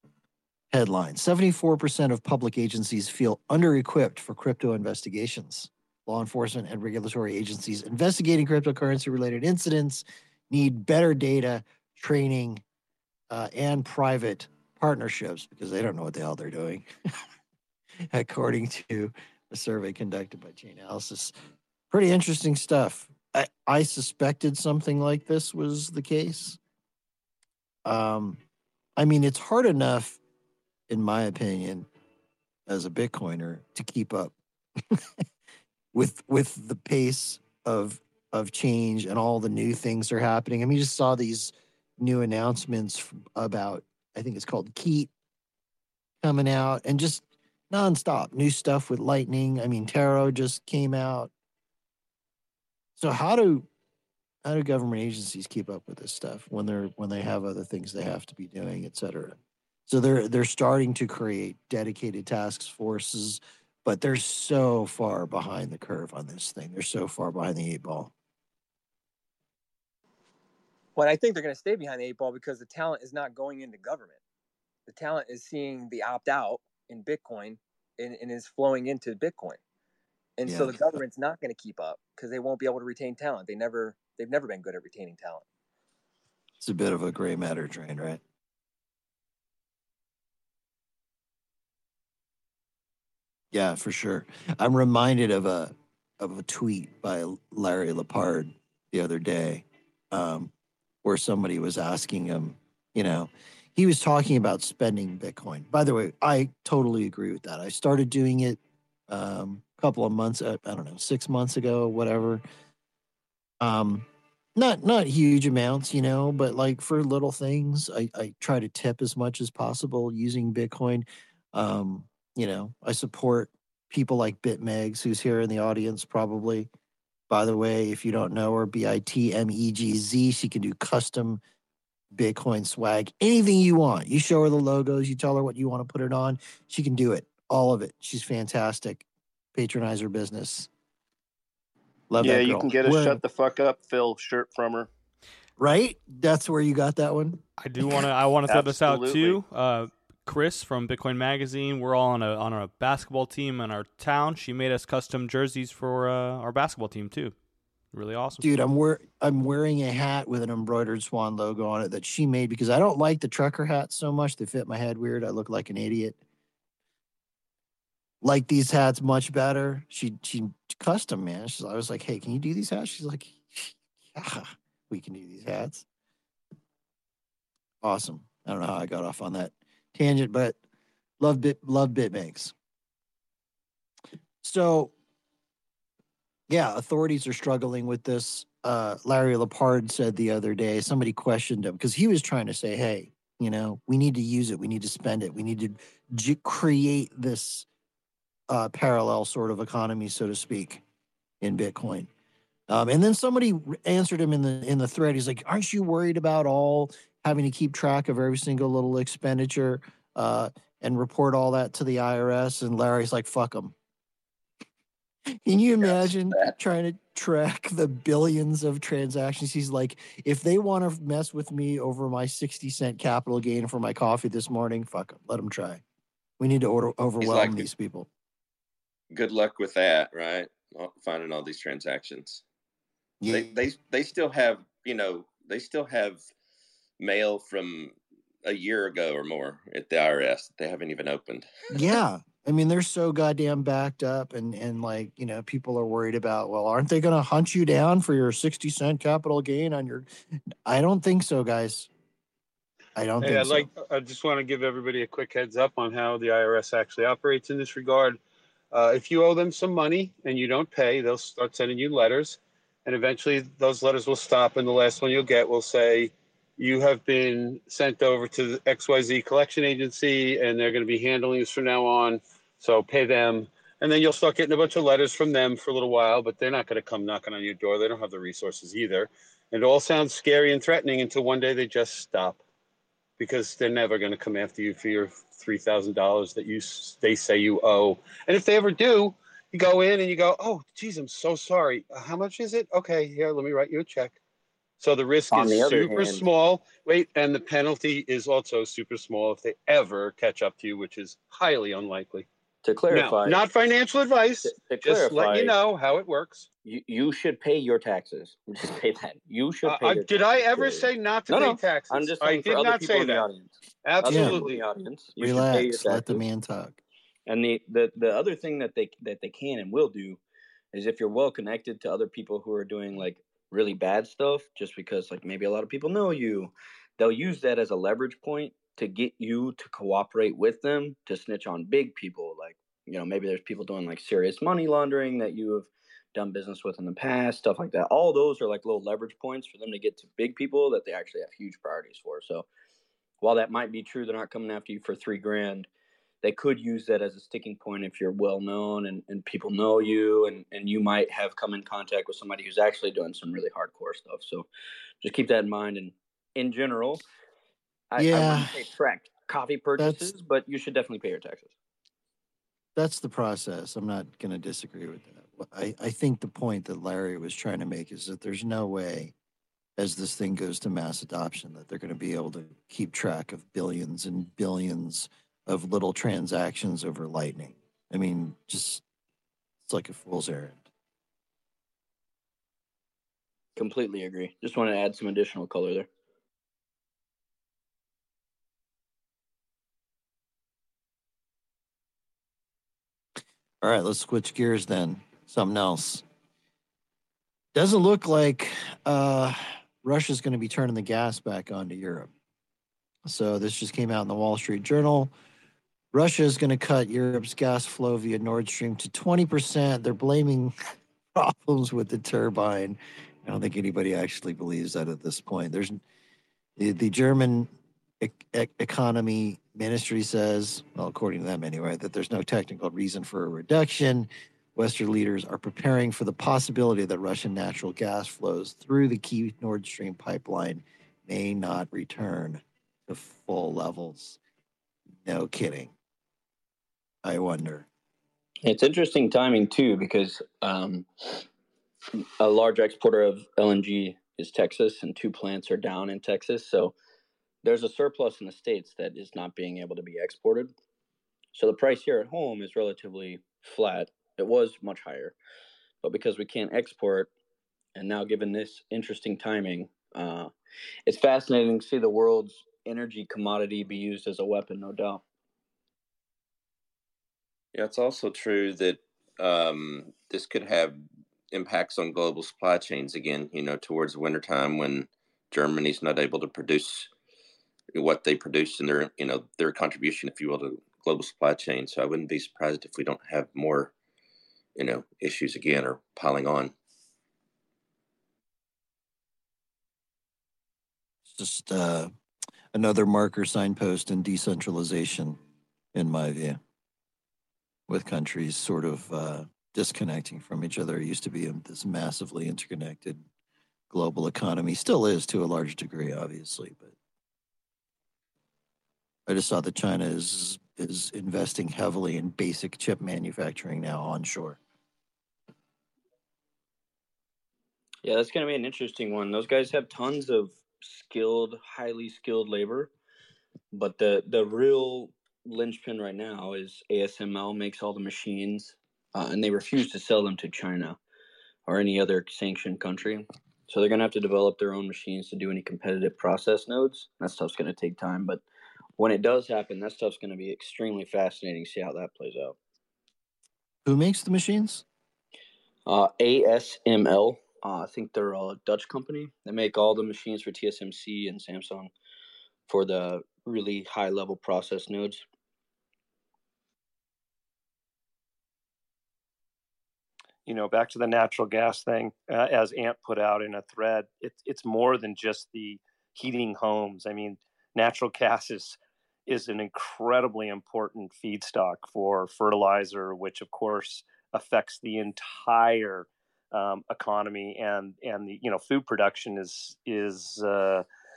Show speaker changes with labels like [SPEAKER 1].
[SPEAKER 1] headline 74% of public agencies feel under equipped for crypto investigations. Law enforcement and regulatory agencies investigating cryptocurrency related incidents need better data, training, uh, and private partnerships because they don't know what the hell they're doing, according to a survey conducted by Chainalysis. Pretty interesting stuff. I, I suspected something like this was the case. Um, I mean, it's hard enough, in my opinion, as a Bitcoiner, to keep up with with the pace of of change and all the new things that are happening. I mean, you just saw these new announcements about I think it's called Keet coming out and just nonstop new stuff with Lightning. I mean, Taro just came out. So how do how do government agencies keep up with this stuff when they're when they have other things they have to be doing, et cetera? So they're they're starting to create dedicated task forces, but they're so far behind the curve on this thing. They're so far behind the eight ball.
[SPEAKER 2] Well, I think they're going to stay behind the eight ball because the talent is not going into government. The talent is seeing the opt out in Bitcoin and, and is flowing into Bitcoin. And yeah. so the government's not going to keep up because they won't be able to retain talent. They never they've never been good at retaining talent.
[SPEAKER 1] It's a bit of a gray matter train, right? Yeah, for sure. I'm reminded of a of a tweet by Larry Lepard the other day, um, where somebody was asking him, you know, he was talking about spending Bitcoin. By the way, I totally agree with that. I started doing it um, a couple of months, uh, I don't know, six months ago, whatever. Um, not not huge amounts, you know, but like for little things, I, I try to tip as much as possible using Bitcoin. Um, you know, I support people like BitMegz, who's here in the audience probably. By the way, if you don't know her, B I T M E G Z, she can do custom Bitcoin swag, anything you want. You show her the logos, you tell her what you want to put it on, she can do it, all of it. She's fantastic. Patronize her business. Love
[SPEAKER 3] yeah,
[SPEAKER 1] that
[SPEAKER 3] you can get a
[SPEAKER 1] Where-
[SPEAKER 3] shut the fuck up Phil shirt from her.
[SPEAKER 1] right. That's where you got that one.
[SPEAKER 4] I do want to. I want to throw this out too. Uh, Chris from Bitcoin Magazine. We're all on a on a basketball team in our town. She made us custom jerseys for uh, our basketball team too. Really awesome.
[SPEAKER 1] Dude, I'm wear I'm wearing a hat with an embroidered swan logo on it that she made because I don't like the trucker hats so much. They fit my head weird. I look like an idiot. Like these hats much better. She she custom man. She's I was like, hey, can you do these hats? She's like, yeah, we can do these hats. Awesome. I don't know how I got off on that tangent, but love bit love BitMegz. So yeah, authorities are struggling with this. Uh, Larry Lepard said the other day, somebody questioned him because he was trying to say, hey, you know, we need to use it. We need to spend it. We need to create this uh, parallel sort of economy, so to speak, in Bitcoin. Um, and then somebody answered him in the in the thread. He's like, "Aren't you worried about all having to keep track of every single little expenditure uh, and report all that to the IRS?" And Larry's like, "Fuck them." Can you imagine trying to track the billions of transactions? He's like, if they want to mess with me over my 60 cent capital gain for my coffee this morning, fuck them. Let them try. We need to order, overwhelm
[SPEAKER 3] like-
[SPEAKER 1] these people.
[SPEAKER 3] Good luck with that, right? Finding all these transactions. They they they still have you know they still have mail from a year ago or more at the IRS. They haven't even opened.
[SPEAKER 1] yeah. I mean, they're so goddamn backed up, and and like you know, people are worried about. Well, aren't they going to hunt you down for your sixty cent capital gain on your? I don't think so, guys. I don't
[SPEAKER 5] Hey,
[SPEAKER 1] think
[SPEAKER 5] I'd
[SPEAKER 1] so.
[SPEAKER 5] like I just want to give everybody a quick heads up on how the IRS actually operates in this regard. Uh, if you owe them some money and you don't pay, they'll start sending you letters, and eventually those letters will stop. And the last one you'll get will say, "You have been sent over to the XYZ collection agency, and they're going to be handling this from now on. So pay them." And then you'll start getting a bunch of letters from them for a little while, but they're not going to come knocking on your door. They don't have the resources either. And it all sounds scary and threatening until one day they just stop because they're never going to come after you for your three thousand dollars that you they say you owe. And if they ever do, you go in and you go, "Oh, geez, I'm so sorry. How much is it? Okay, here, let me write you a check." So the risk
[SPEAKER 6] On
[SPEAKER 5] is
[SPEAKER 6] the
[SPEAKER 5] super
[SPEAKER 6] hand-
[SPEAKER 5] small. Wait, and the penalty is also super small if they ever catch up to you, which is highly unlikely.
[SPEAKER 7] To clarify,
[SPEAKER 5] Now, not financial advice.
[SPEAKER 7] to, to
[SPEAKER 5] Just
[SPEAKER 7] clarify,
[SPEAKER 5] let you know how it works.
[SPEAKER 7] you, you should pay your taxes. Just say that. You should
[SPEAKER 5] Uh,
[SPEAKER 7] pay.
[SPEAKER 5] I-
[SPEAKER 7] your
[SPEAKER 5] did I ever
[SPEAKER 7] period.
[SPEAKER 5] say not to
[SPEAKER 7] No,
[SPEAKER 5] pay
[SPEAKER 7] no.
[SPEAKER 5] taxes?
[SPEAKER 7] I'm just
[SPEAKER 5] I did
[SPEAKER 7] for
[SPEAKER 5] not
[SPEAKER 7] people
[SPEAKER 5] say
[SPEAKER 7] in the
[SPEAKER 5] that.
[SPEAKER 7] audience. Other people
[SPEAKER 5] Absolutely.
[SPEAKER 7] the audience, you should pay your
[SPEAKER 1] Relax. Let the man talk.
[SPEAKER 7] And the, the the other thing that they that they can and will do is if you're well connected to other people who are doing like really bad stuff, just because like maybe a lot of people know you, they'll use that as a leverage point to get you to cooperate with them to snitch on big people. Like you know maybe there's people doing like serious money laundering that you have done business with in the past, stuff like that. All those are like little leverage points for them to get to big people that they actually have huge priorities for. So while that might be true, they're not coming after you for three grand they could use that as a sticking point if you're well known and, and people know you and, and you might have come in contact with somebody who's actually doing some really hardcore stuff. So just keep that in mind. And in general, I, I
[SPEAKER 1] Yeah.
[SPEAKER 7] wouldn't say track coffee purchases, but you should definitely pay your taxes.
[SPEAKER 1] That's the process. I'm not going to disagree with that. I, I think the point that Larry was trying to make is that there's no way, as this thing goes to mass adoption, that they're going to be able to keep track of billions and billions of little transactions over Lightning. I mean, just it's like a fool's errand.
[SPEAKER 7] Completely agree. Just want to add some additional color there.
[SPEAKER 1] All right, let's switch gears then. Something else. Doesn't look like uh, Russia's going to be turning the gas back on to Europe. So this just came out in the Wall Street Journal. Russia is going to cut Europe's gas flow via Nord Stream to 20%. They're blaming problems with the turbine I don't think anybody actually believes that at this point. There's the, the German e- economy ministry says, well, according to them anyway, that there's no technical reason for a reduction. Western leaders are preparing for the possibility that Russian natural gas flows through the key Nord Stream pipeline may not return to full levels. No kidding. I wonder.
[SPEAKER 7] It's interesting timing too because um, a large exporter of LNG is Texas, and two plants are down in Texas. So there's a surplus in the states that is not being able to be exported. So the price here at home is relatively flat. It was much higher, but because we can't export, and now given this interesting timing, uh, it's fascinating to see the world's energy commodity be used as a weapon, no doubt.
[SPEAKER 3] Yeah, it's also true that um, this could have impacts on global supply chains again, you know, towards wintertime when Germany's not able to produce what they produce in their, you know, their contribution, if you will, to global supply chain. So I wouldn't be surprised if we don't have more, you know, issues again or piling on.
[SPEAKER 1] It's just uh, another marker signpost in decentralization, in my view with countries sort of uh, disconnecting from each other. It used to be this massively interconnected global economy, still is to a large degree, obviously. But I just saw that China is is investing heavily in basic chip manufacturing now onshore.
[SPEAKER 7] Yeah, that's going to be an interesting one. Those guys have tons of skilled, highly skilled labor, but the the real linchpin right now is ASML makes all the machines, uh, and they refuse to sell them to China or any other sanctioned country. So they're going to have to develop their own machines to do any competitive process nodes. That stuff's going to take time, but when it does happen, that stuff's going to be extremely fascinating to see how that plays out.
[SPEAKER 1] Who makes the machines?
[SPEAKER 7] Uh, ASML. Uh, I think they're a Dutch company. They make all the machines for TSMC and Samsung for the really high level process nodes.
[SPEAKER 8] you know, back to the natural gas thing, uh, as Ant put out in a thread, it's it's more than just the heating homes. I mean, natural gas is is an incredibly important feedstock for fertilizer, which of course affects the entire um, economy and and the you know food production is is uh,